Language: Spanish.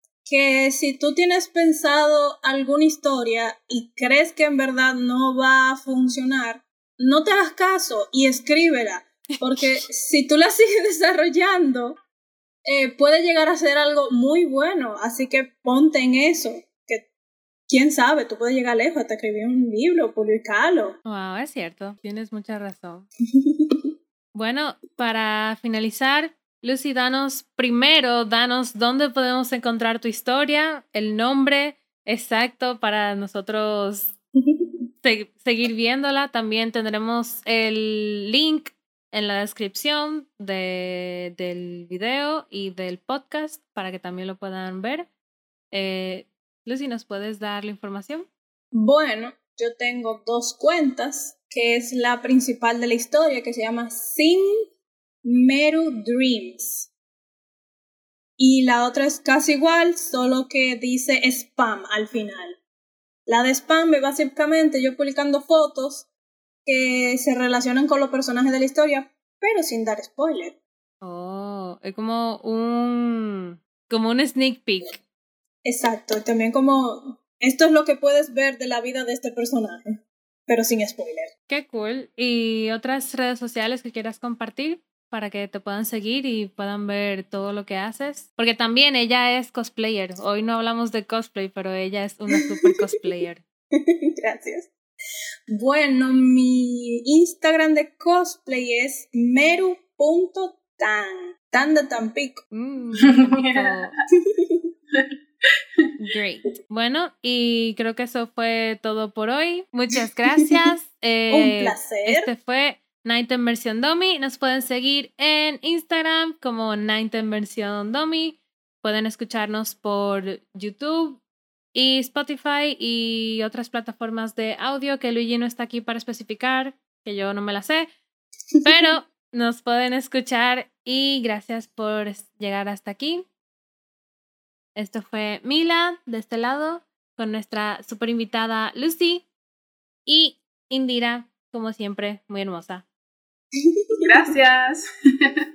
que si tú tienes pensado alguna historia y crees que en verdad no va a funcionar, no te hagas caso y escríbela, porque si tú la sigues desarrollando, eh, puede llegar a ser algo muy bueno, así que ponte en eso, que quién sabe, tú puedes llegar lejos, hasta escribir un libro, publicarlo. Wow, es cierto, tienes mucha razón. Bueno, para finalizar, Lucy, danos primero, danos dónde podemos encontrar tu historia, el nombre exacto para nosotros se- seguir viéndola. También tendremos el link en la descripción de, del video y del podcast para que también lo puedan ver. Eh, Lucy, ¿nos puedes dar la información? Bueno, yo tengo dos cuentas, que es la principal de la historia, que se llama Sin Meru Dreams. Y la otra es casi igual, solo que dice spam al final. La de spam es básicamente yo publicando fotos que se relacionan con los personajes de la historia, pero sin dar spoiler. Oh, es como un como un sneak peek. Exacto, también como esto es lo que puedes ver de la vida de este personaje, pero sin spoiler. Qué cool. ¿Y otras redes sociales que quieras compartir para que te puedan seguir y puedan ver todo lo que haces? Porque también ella es cosplayer. Hoy no hablamos de cosplay, pero ella es una super cosplayer. Gracias. Bueno, mi Instagram de cosplay es meru.tan. Tan de Tampico. Mm, bonito. Great. Bueno, y creo que eso fue todo por hoy. Muchas gracias. Eh, Un placer. Este fue Night en versión Domi. Nos pueden seguir en Instagram como Night en versión Domi. Pueden escucharnos por YouTube y Spotify y otras plataformas de audio que Luigi no está aquí para especificar, que yo no me la sé. Pero nos pueden escuchar y gracias por llegar hasta aquí. Esto fue Mila de este lado con nuestra super invitada Lucy y Indira como siempre, muy hermosa. Gracias.